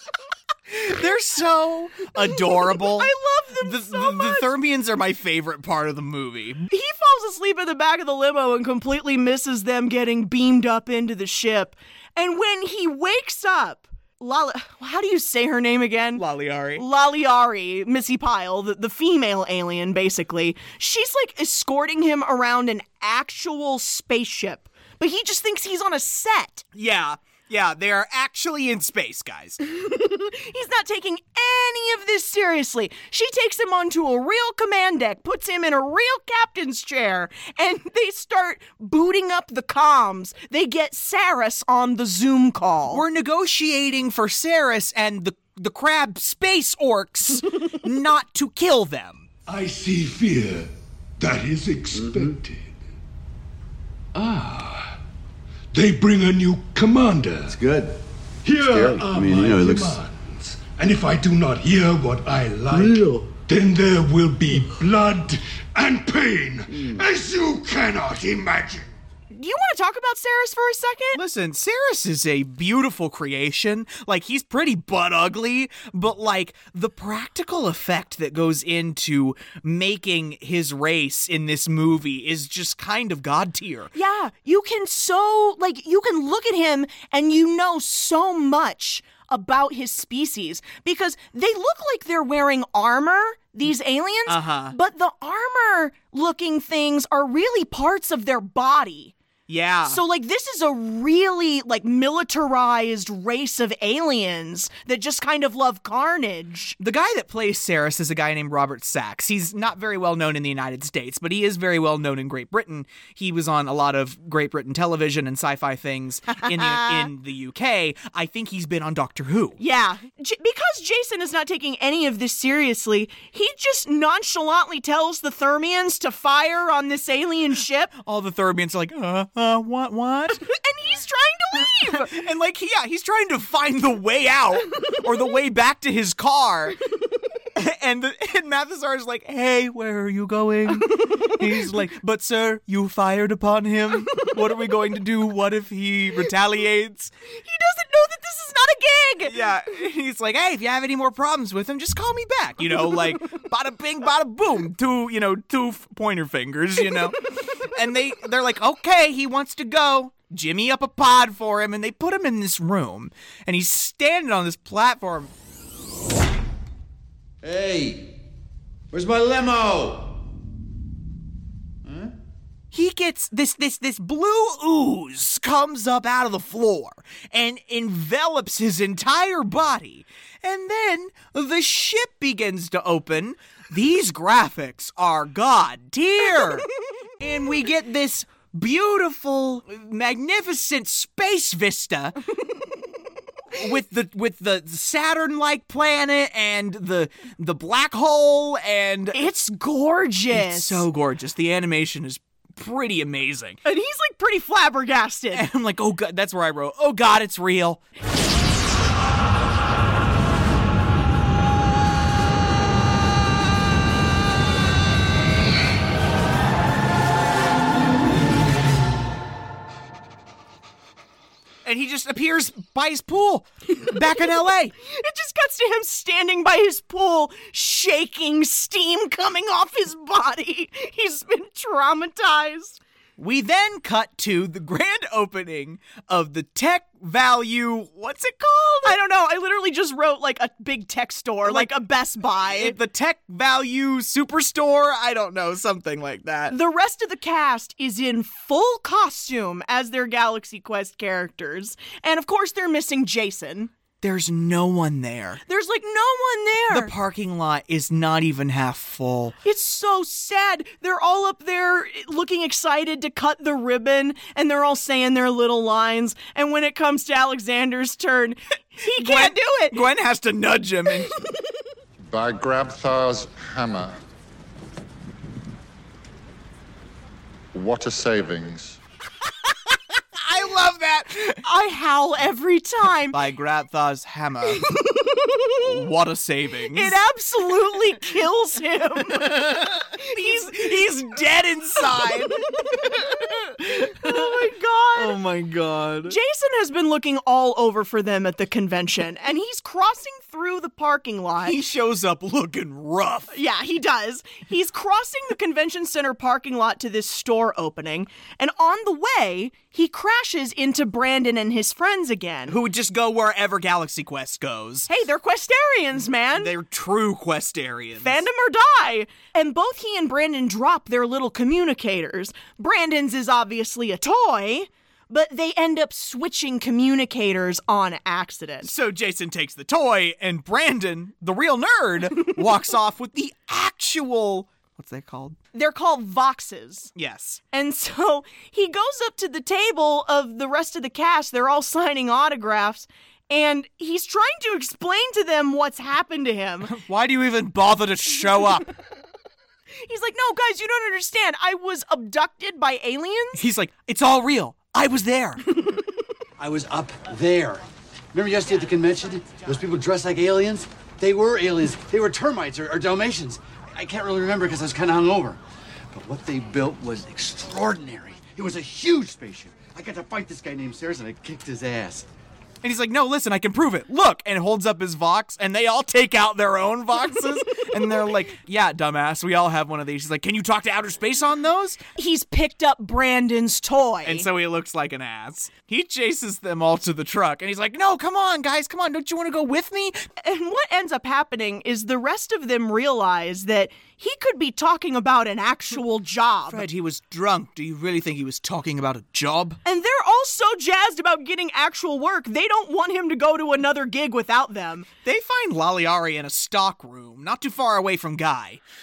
They're so adorable. I love them the, so the, much. the Thermians are my favorite part of the movie. he falls asleep in the back of the limo and completely misses them getting beamed up into the ship. And when he wakes up, Lala, how do you say her name again? Laliari. Laliari, Missy Pyle, the, the female alien, basically. She's like escorting him around an actual spaceship, but he just thinks he's on a set. Yeah. Yeah, they are actually in space, guys. He's not taking any of this seriously. She takes him onto a real command deck, puts him in a real captain's chair, and they start booting up the comms. They get Saris on the Zoom call. We're negotiating for Saris and the the crab space orcs not to kill them. I see fear. That is expected. Ah. They bring a new commander. It's good. Here Scary. are I mean, my you know, it looks- demands. And if I do not hear what I like, then there will be blood and pain, as you cannot imagine. Do you want to talk about Saris for a second? Listen, Saris is a beautiful creation. Like, he's pretty butt ugly, but like, the practical effect that goes into making his race in this movie is just kind of god tier. Yeah, you can so, like, you can look at him and you know so much about his species because they look like they're wearing armor, these aliens, Uh-huh. but the armor looking things are really parts of their body. Yeah. So like this is a really like militarized race of aliens that just kind of love carnage. The guy that plays Saris is a guy named Robert Sachs. He's not very well known in the United States, but he is very well known in Great Britain. He was on a lot of Great Britain television and sci-fi things in the, in the UK. I think he's been on Doctor Who. Yeah, J- because Jason is not taking any of this seriously, he just nonchalantly tells the Thermians to fire on this alien ship. All the Thermians are like, uh, uh, what, what? and he's trying to leave. and like, yeah, he's trying to find the way out or the way back to his car. and the, and Mathesar is like, "Hey, where are you going?" He's like, "But sir, you fired upon him. What are we going to do? What if he retaliates?" He doesn't know that this is not a gig. Yeah, he's like, "Hey, if you have any more problems with him, just call me back." You know, like, bada bing, bada boom, two, you know, two f- pointer fingers, you know. and they they're like, "Okay, he wants to go." Jimmy up a pod for him, and they put him in this room, and he's standing on this platform. Hey, where's my limo? he gets this this this blue ooze comes up out of the floor and envelops his entire body and then the ship begins to open these graphics are god tier and we get this beautiful magnificent space vista with the with the Saturn like planet and the the black hole and it's gorgeous. It's so gorgeous. The animation is pretty amazing. And he's like pretty flabbergasted. And I'm like, oh god, that's where I wrote, oh god, it's real. And he just appears by his pool back in LA. It just cuts to him standing by his pool, shaking, steam coming off his body. He's been traumatized. We then cut to the grand opening of the Tech Value. What's it called? I don't know. I literally just wrote like a big tech store, like, a Best Buy. The Tech Value Superstore. I don't know, something like that. The rest of the cast is in full costume as their Galaxy Quest characters. And of course, they're missing Jason. There's no one there. There's like no one there. The parking lot is not even half full. It's so sad. They're all up there looking excited to cut the ribbon and they're all saying their little lines. And when it comes to Alexander's turn, he can't do it. Gwen has to nudge him and By Grabthar's hammer. What a savings. I love that. I howl every time. By Grabthar's hammer. what a savings. It absolutely kills him. he's he's dead inside. oh my god. Oh my god. Jason has been looking all over for them at the convention, and he's crossing through the parking lot. He shows up looking rough. Yeah, he does. He's crossing the convention center parking lot to this store opening, and on the way, he crashes into Brandon and his friends again. Who would just go wherever Galaxy Quest goes. Hey, they're Questarians, man. They're true Questarians. Fandom or die. And both he and Brandon drop their little communicators. Brandon's is obviously a toy, but they end up switching communicators on accident. So Jason takes the toy, and Brandon, the real nerd, walks off with the actual. What's that called? They're called voxes. Yes. And so he goes up to the table of the rest of the cast. They're all signing autographs. And he's trying to explain to them what's happened to him. Why do you even bother to show up? He's like, no, guys, you don't understand. I was abducted by aliens. He's like, it's all real. I was there. I was up there. Remember yesterday at the convention? Those people dressed like aliens? They were aliens. They were termites or, or Dalmatians. I can't really remember because I was kind of hungover. But what they built was extraordinary. It was a huge spaceship. I got to fight this guy named Sarah, and I kicked his ass. And he's like, no, listen, I can prove it. Look. And holds up his Vox, and they all take out their own Voxes. and they're like, yeah, dumbass, we all have one of these. He's like, can you talk to outer space on those? He's picked up Brandon's toy. And so he looks like an ass. He chases them all to the truck, and he's like, no, come on, guys, come on. Don't you want to go with me? And what ends up happening is the rest of them realize that he could be talking about an actual job. Fred, he was drunk. Do you really think he was talking about a job? And they're all so jazzed about getting actual work, they don't want him to go to another gig without them. They find Laliari in a stock room, not too far away from Guy.